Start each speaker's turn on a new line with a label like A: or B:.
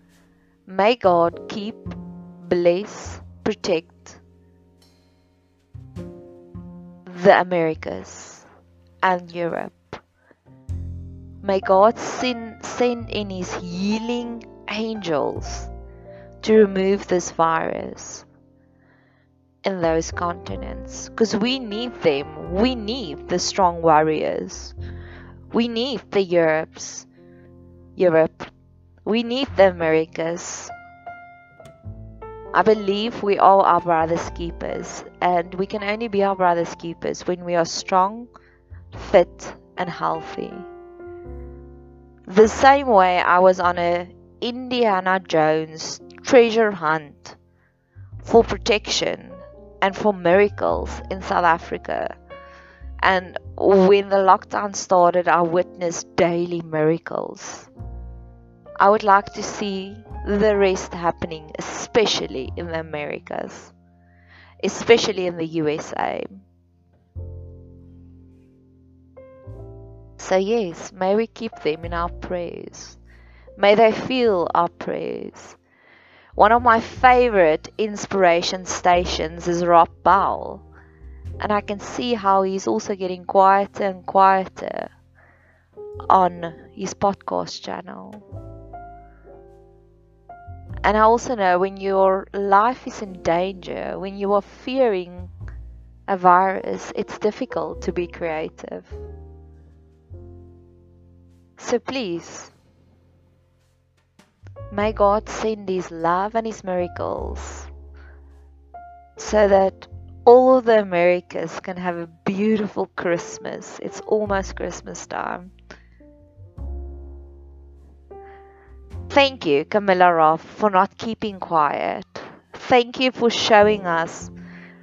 A: May God keep, bless, protect the Americas and Europe. May God send, send in His healing angels to remove this virus in those continents because we need them. We need the strong warriors. We need the Europes, Europe. We need the Americas. I believe we all are brother's keepers, and we can only be our brother's keepers when we are strong, fit, and healthy. The same way I was on a Indiana Jones treasure hunt for protection and for miracles in South Africa. And when the lockdown started, I witnessed daily miracles. I would like to see the rest happening, especially in the Americas, especially in the USA. So, yes, may we keep them in our prayers. May they feel our prayers. One of my favorite inspiration stations is Rob Bell, and I can see how he's also getting quieter and quieter on his podcast channel. And I also know when your life is in danger, when you are fearing a virus, it's difficult to be creative. So please, may God send His love and His miracles so that all of the Americas can have a beautiful Christmas. It's almost Christmas time. Thank you, Camilla Roth, for not keeping quiet. Thank you for showing us